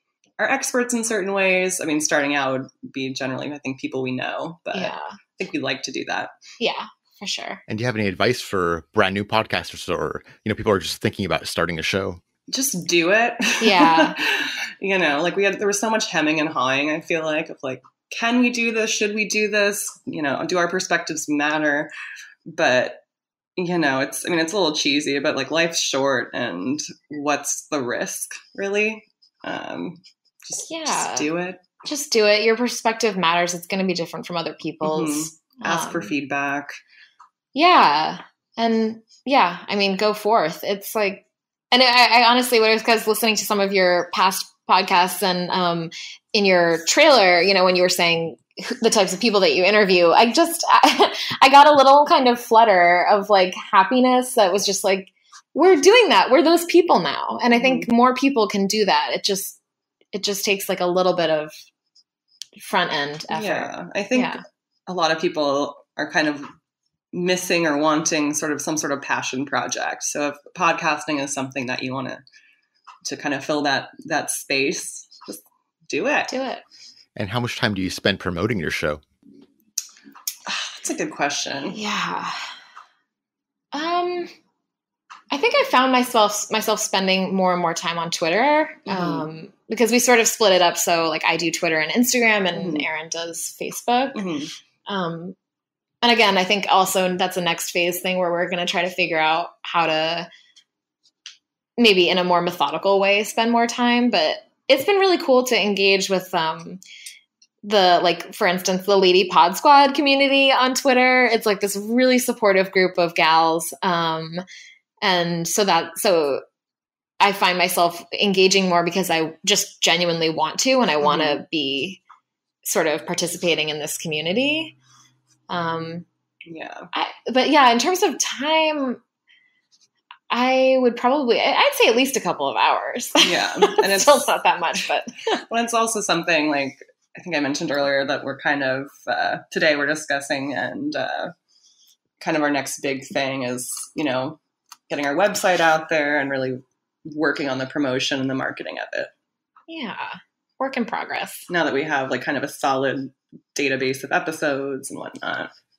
are experts in certain ways. I mean, starting out would be generally, I think, people we know, but yeah I think we'd like to do that. yeah for sure And do you have any advice for brand new podcasters or you know people are just thinking about starting a show? Just do it. Yeah. you know, like we had, there was so much hemming and hawing, I feel like, of like, can we do this? Should we do this? You know, do our perspectives matter? But, you know, it's, I mean, it's a little cheesy, but like life's short and what's the risk, really? Um, just, Yeah. just do it. just do it your perspective matters it's going to be different from other people's Ask for Um, feedback. Yeah. And yeah, I mean, go forth. It's like, and I, I honestly, when I was, listening to some of your past podcasts and um, in your trailer, you know, when you were saying the types of people that you interview, I just, I, I got a little kind of flutter of like happiness that was just like, we're doing that. We're those people now. And I think more people can do that. It just, it just takes like a little bit of front end effort. Yeah. I think Yeah. a lot of people are kind of missing or wanting sort of some sort of passion project. So if podcasting is something that you want to to kind of fill that that space, just do it. Do it. And how much time do you spend promoting your show? That's a good question. Yeah. Um I think I found myself myself spending more and more time on Twitter. Mhm. Um because we sort of split it up so like I do Twitter and Instagram and Mhm. Erin does Facebook. Mhm. Um and again, I think also that's a next phase thing where we're going to try to figure out how to maybe in a more methodical way spend more time, but it's been really cool to engage with um the like for instance the lady pod squad community on twitter. It's like this really supportive group of gals um and so that so i find myself engaging more because i just genuinely want to and i want to be sort of participating in this community. Um Yeah. I, but yeah in terms of time i would probably I- i'd say at least a couple of hours Yeah. And it's still not that much but well, it's also something like I think I mentioned earlier that we're kind of uh, today we're discussing and uh, kind of our next big thing is you know getting our website out there and really working on the promotion and the marketing of it. yeah work in progress Now that we have like kind of a solid database of episodes and whatnot.